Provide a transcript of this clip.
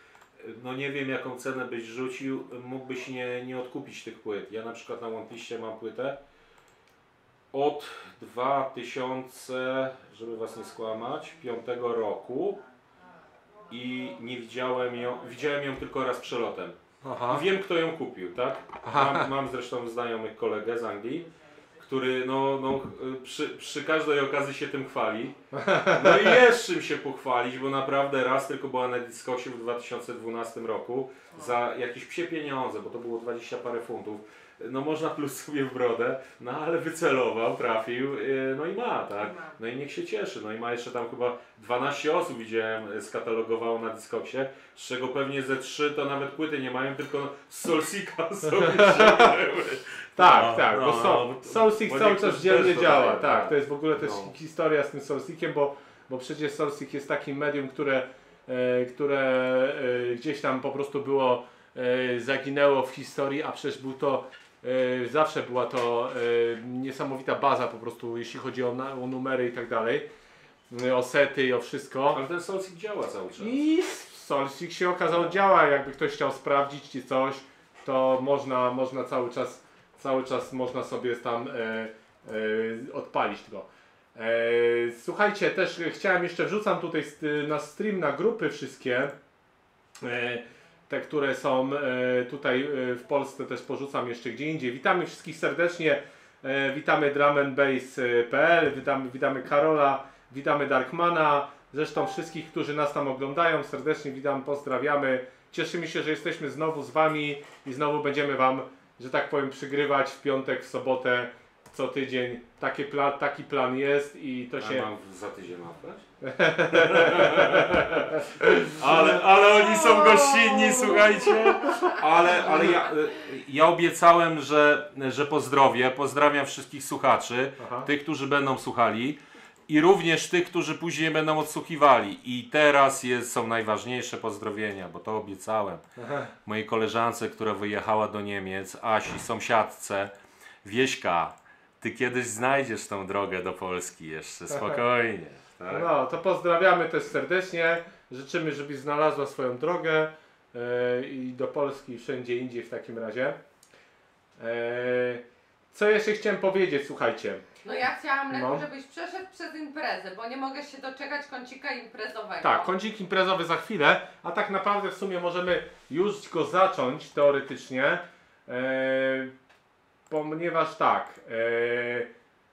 no nie wiem jaką cenę byś rzucił, mógłbyś nie, nie odkupić tych płyt. Ja na przykład na OnePiście mam płytę od 2000, żeby was nie skłamać, 5 roku i nie widziałem ją, widziałem ją tylko raz przelotem. Aha. I wiem kto ją kupił, tak? Mam, mam zresztą znajomych kolegę z Anglii, który no, no, przy, przy każdej okazji się tym chwali. No i jest czym się pochwalić, bo naprawdę raz tylko była na Discosie w 2012 roku za jakieś psie pieniądze, bo to było 20 parę funtów. No można plus sobie w brodę, no ale wycelował, trafił, yy, no i ma, tak? No i niech się cieszy. No i ma jeszcze tam chyba 12 osób widziałem y, skatalogowało na Discogsie, z czego pewnie ze 3 to nawet płyty nie mają, tylko z Solsika sobie. Tak, No, tak, no, bo Soul, no, bo cały niektórzy czas dzielnie działa, dają, tak, tak. to jest w ogóle też No. historia z tym Soulseekiem, bo, bo przecież Soulseek jest takim medium, które, e, które e, gdzieś tam po prostu było, e, zaginęło w historii, a przecież był to E, Zawsze była to e, niesamowita baza po prostu, jeśli chodzi o, na, o numery i tak dalej. E, O sety i o wszystko. Ale ten Solsik działa cały czas. I Solsik się okazało działa, jakby ktoś chciał sprawdzić czy coś, to można, można cały czas, cały czas można sobie tam e, e, odpalić go. E, słuchajcie, też chciałem jeszcze wrzucam tutaj na stream na grupy wszystkie. Te, które są e, tutaj e, w Polsce też porzucam jeszcze gdzie indziej. Witamy wszystkich serdecznie. E, witamy drumandbass.pl, witamy, witamy Karola, witamy Darkmana, zresztą wszystkich, którzy nas tam oglądają. Serdecznie witam, pozdrawiamy. Cieszymy się, że jesteśmy znowu z Wami i znowu będziemy Wam, że tak powiem, przygrywać w piątek, w sobotę, co tydzień. Taki plan, taki plan jest i to się... A mam za tydzień mapać? ale, ale oni są gościnni, słuchajcie. Ale, ale ja, ja obiecałem, że, że pozdrowię. Pozdrawiam wszystkich słuchaczy, Aha. tych, którzy będą słuchali. I również tych, którzy później będą odsłuchiwali. I teraz jest, są najważniejsze pozdrowienia, bo to obiecałem. Aha. Mojej koleżance, która wyjechała do Niemiec, Asi, sąsiadce. Wieśka, ty kiedyś znajdziesz tą drogę do Polski jeszcze, spokojnie. Tak? No, to pozdrawiamy też serdecznie. Życzymy, żebyś znalazła swoją drogę e, i do Polski i wszędzie indziej w takim razie. E, co jeszcze chciałem powiedzieć, słuchajcie. No ja chciałam Leku, No. żebyś przeszedł przez imprezę, bo nie mogę się doczekać kącika imprezowego. Tak, kącik imprezowy za chwilę, a tak naprawdę w sumie możemy już go zacząć teoretycznie, e, ponieważ tak, e,